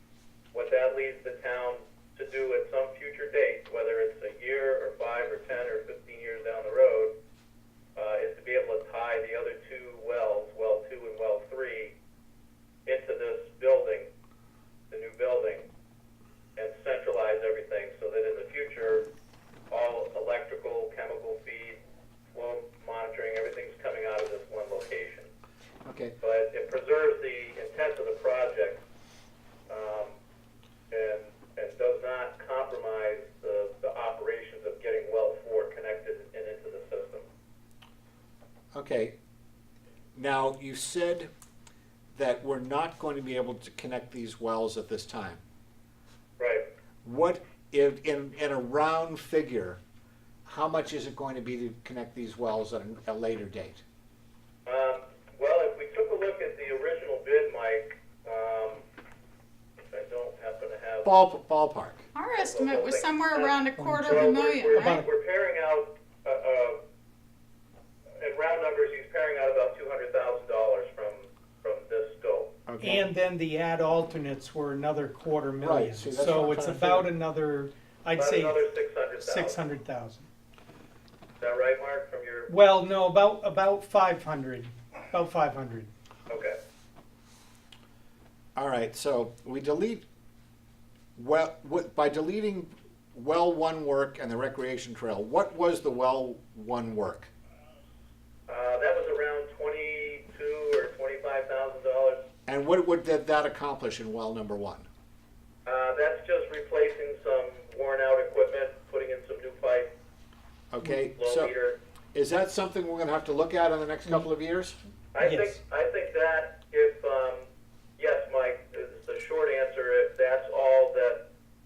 What that leads the town to do at some future date, whether it's a year or five or ten or fifteen years down the road, uh, is to be able to tie the other two wells, well two and well three, into this building, the new building, and centralize everything so that in the future, all electrical, chemical feed, flow monitoring, everything's coming out of this one location okay. but it preserves the intent of the project, um, and, and does not compromise the, the operations of getting well four connected and into the system. Okay. Now, you said that we're not going to be able to connect these wells at this time. Right. What, in, in, in a round figure, how much is it going to be to connect these wells at a, a later date? Um, well, if we took a look at the original bid, Mike, um, I don't happen to have. Ball, ballpark. Our estimate was somewhere around a quarter of a Well, we're- million, we're- right? We're pairing out, uh, uh, in round numbers, he's pairing out about two hundred thousand dollars from, from this scope. Okay. And then the ad alternates were another quarter million, Right, see, that's what so I'm it's trying to about figure. another, I'd About say another six hundred thousand. six hundred thousand. Is that right, Mark, from your, Well, no, about, about five hundred, about five hundred. okay, All right, so we delete, well, what, by deleting well one work and the recreation trail, what was the well one work? uh, that was around twenty-two or twenty-five thousand dollars. And what would that, that accomplish in well number one? Uh, that's just replacing some worn-out equipment, putting in some new pipe, Okay, low so meter. is that something we're gonna have to look at in the next couple of years? I think, um, Yes. I